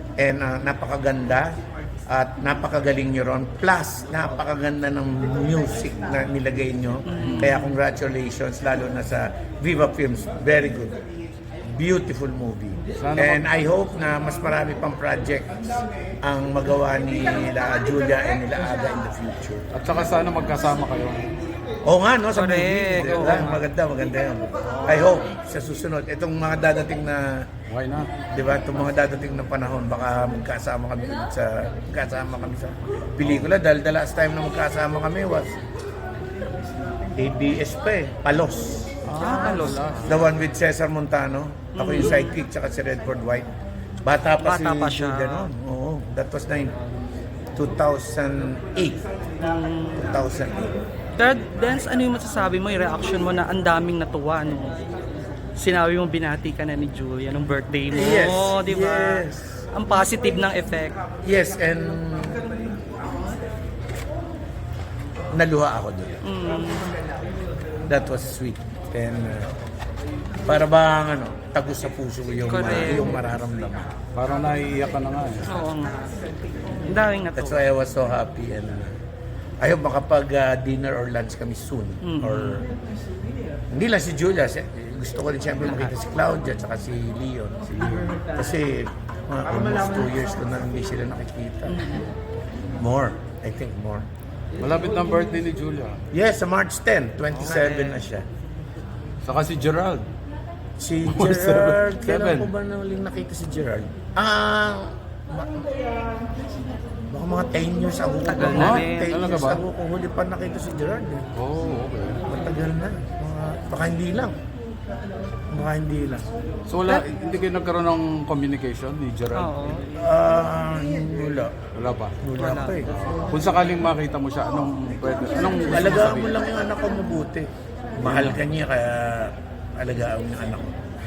And ah, napakaganda at napakagaling nyo ron. Plus, napakaganda ng music na nilagay nyo. Kaya congratulations, lalo na sa Viva Films. Very good. Beautiful movie. Sana And I hope na mas marami pang projects ang magawa ni nila Julia and nila Aga in the future. At saka sana magkasama kayo. Oo nga, no? Sa Correct, movie. oo. Diba? Maganda, maganda yun. I hope sa susunod, itong mga dadating na, Why not? di ba, itong mga dadating na panahon, baka magkasama kami ulit sa, magkasama kami sa pelikula. Dahil the last time na magkasama kami was ABS pa eh, Palos. Ah, kalos. The one with Cesar Montano. Ako yung sidekick, tsaka si Redford White. Bata pa Bata si pa siya. Julia noon. Oo, that was nine, 2008. 2008. Pero Dance, ano yung masasabi mo, yung reaction mo na ang daming natuwa, no? Sinabi mo binati ka na ni Julia nung birthday mo, Yes, di ba? yes. Ang positive ng effect. Yes, and naluha ako doon. Mm, That was sweet. And uh, para bang ano, tagos sa puso ko yung, Correct. yung mararamdaman. Parang naiiyak ka na nga eh. oo nga. Ang daming That's natuwa. why I was so happy and uh, I hope makapag uh, dinner or lunch kami soon. Mhm. Or hindi lang si Julia, si- gusto ko rin siyempre makita si Claudia at si Leon. Si Leon. Kasi mga almost two years ko na hindi sila nakikita. More. I think more. Malapit na birthday ni Julia. Yes, sa March 10, 27 na siya. Saka si Gerald. Si seven. kailan ko ba na uling nakita si Gerard? Ah, ba- baka mga 10 years ago. Tagal na 10 rin. Talaga years ba? ago ko huli pa nakita si Gerard. Eh. Oh, okay. Matagal na. Mga, baka hindi lang. Baka hindi lang. So wala, hindi kayo nagkaroon ng communication ni Gerald? Oo. Ah, wala. Wala pa. Wala Wala. pa eh. Kung sakaling makita mo siya, anong pwede? Anong gusto mo Alagaan mo sabihin? lang yung anak ko mabuti. Mahal ka niya kaya alagaan mo yung anak ko.